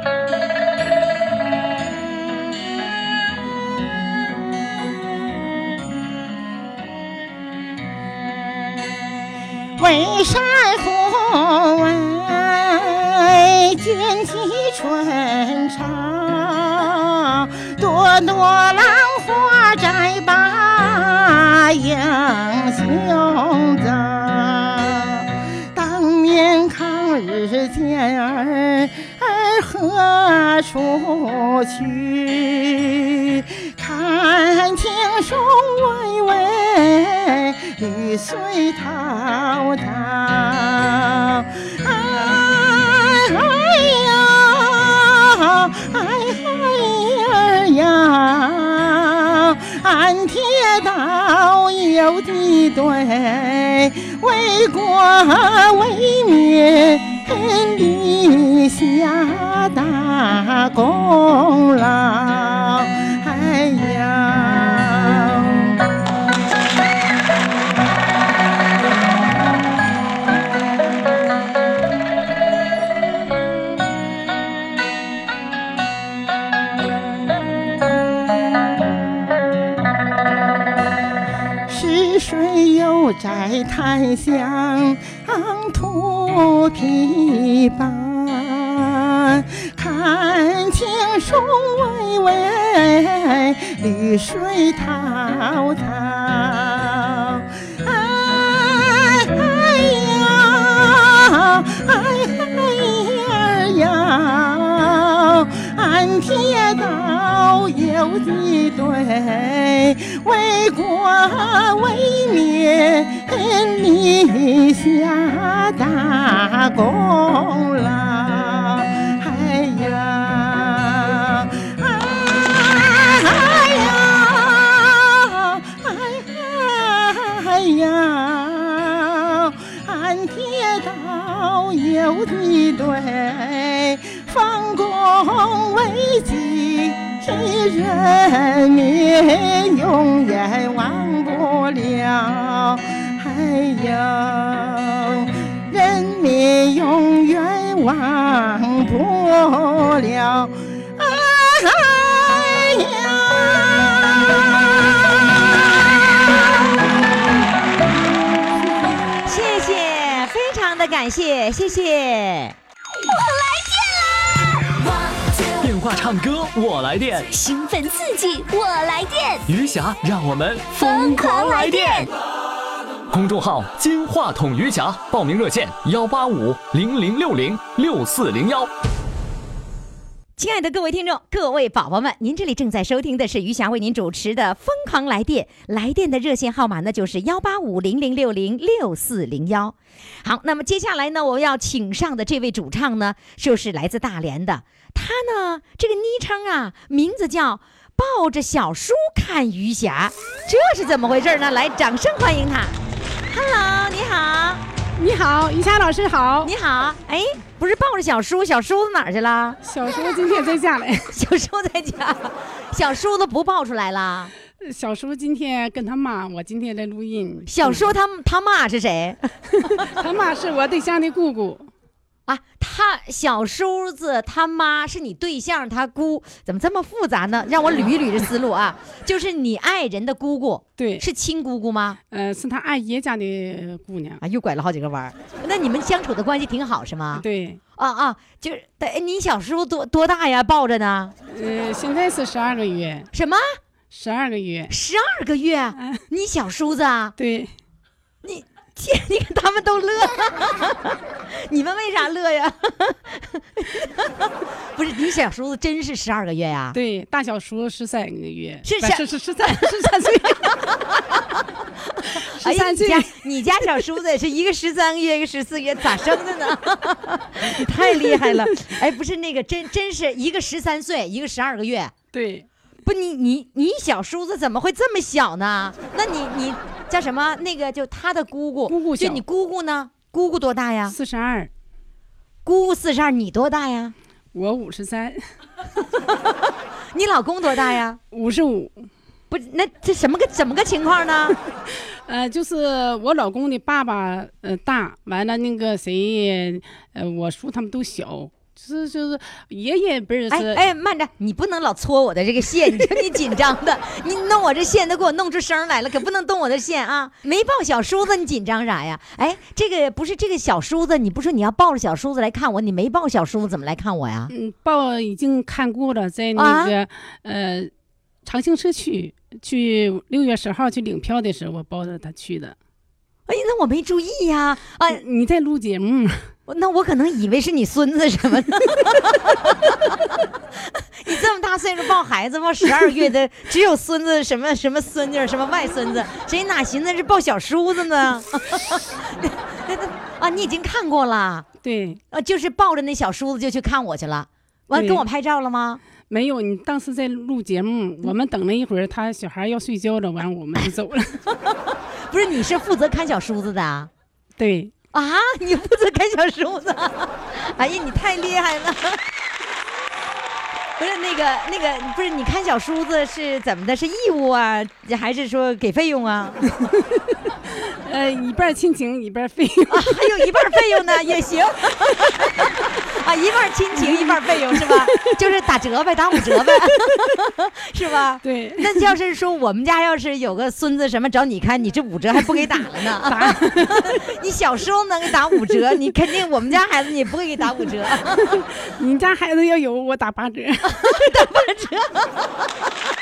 山红哎，卷起春潮，朵朵浪花摘把英雄走。当年抗日健儿哎儿何处去？看庭树巍巍，绿水滔滔。哎呀，哎哎呀，俺铁道游击队，为国为民立下大功劳。哎呀！是谁又摘檀香吐琵琶？看青松巍巍，绿水滔啊滔。哎哎呀，哎哎呀，俺铁道游击队，为国为民立下大功劳。哎呀，哎呀，哎呀，俺铁道游击队，奉公为己，人民永远忘不了。哎呀，人民永远忘不了。哎呀！谢谢，非常的感谢，谢谢。电话唱歌我来电，兴奋刺激，我来电，余霞让我们疯狂来电！公众号“金话筒余霞”，报名热线：幺八五零零六零六四零幺。亲爱的各位听众，各位宝宝们，您这里正在收听的是余霞为您主持的《疯狂来电》，来电的热线号码呢就是幺八五零零六零六四零幺。好，那么接下来呢，我要请上的这位主唱呢，就是来自大连的，他呢这个昵称啊，名字叫抱着小书看余霞，这是怎么回事呢？来，掌声欢迎他。Hello，你好，你好，于霞老师好。你好，哎，不是抱着小叔，小叔子哪儿去了？小叔今天在家嘞， 小叔在家，小叔子不抱出来啦。 小叔今天跟他妈，我今天来录音。嗯小叔他他妈是谁他妈是我对象的姑姑，啊？他小叔子他妈是你对象他姑，怎么这么复杂呢？让我捋一捋这思路 啊，就是你爱人的姑姑对，是亲姑姑吗？呃，是他二爷家的姑娘。啊，又拐了好几个弯儿。那你们相处的关系挺好是吗？对，啊啊，就是，哎你小叔多多大呀？抱着呢？呃，现在是十二个月，什么？十二个月。十二个月？你小叔子啊？对，天，你看他们都乐， 你们为啥乐呀？ 不是你小叔子真是十二个月呀、对，大小叔十三个月，是不小是是十三十三 岁，十哎呀，三你岁。家你家小叔子也是一个十三个月，一个十四个月，咋生的呢？ 你太厉害了！哎，不是那个，真真是一个十三岁，一个十二个月。对，不，你你你小叔子怎么会这么小呢？那你你叫什么？那个就他的姑姑，姑姑就小你姑姑呢？姑姑多大呀？四十二，姑姑四十二，你多大呀？我五十三，你老公多大呀？五十五。不是，那这什么个怎么个情况呢？呃，就是我老公的爸爸，呃，大，完了那个谁，呃，我叔他们都小，就是就是爷爷不是哎是哎，慢着，你不能老搓我的这个线，你说你紧张的，你弄我这线都给我弄出声儿来了，可不能动我的线啊！没抱小叔子，你紧张啥呀？哎，这个不是这个小叔子，你不说你要抱着小叔子来看我，你没抱小叔子怎么来看我呀？嗯，报已经看过了，在啊那个、呃长兴社区去六月十号去领票的时候，我抱着他去的。哎，那我没注意呀、啊，你在录节目， 我那我可能以为是你孙子什么的。 你这么大岁数抱孩子，抱十二月的，只有孙子什么什么孙女儿什么外孙子，谁哪寻思是抱小叔子呢？ 啊，你已经看过了，对，呃，就是抱着那小叔子就去看我去了，完对跟我拍照了吗？没有，你当时在录节目，我们等了一会儿，他小孩要睡觉了，完我们就走了。 不是，你是负责看小叔子的啊？对，啊，你负责看小叔子？ 哎呀，你太厉害了！ 不是那个那个，不是你看小叔子是怎么的？是义务啊，还是说给费用啊？ 呃，一半亲情，一半费用。 啊，还有一半儿费用呢， 也行。啊，一半儿亲情，一半儿费用是吧？ 就是打折呗，打五折呗， 是吧？ 对，那要是说我们家要是有个孙子什么找你看，你这五折还不给打了呢？ 你小时候能给打五折，你肯定我们家孩子你不会给打五折。 你家孩子要有我打八折。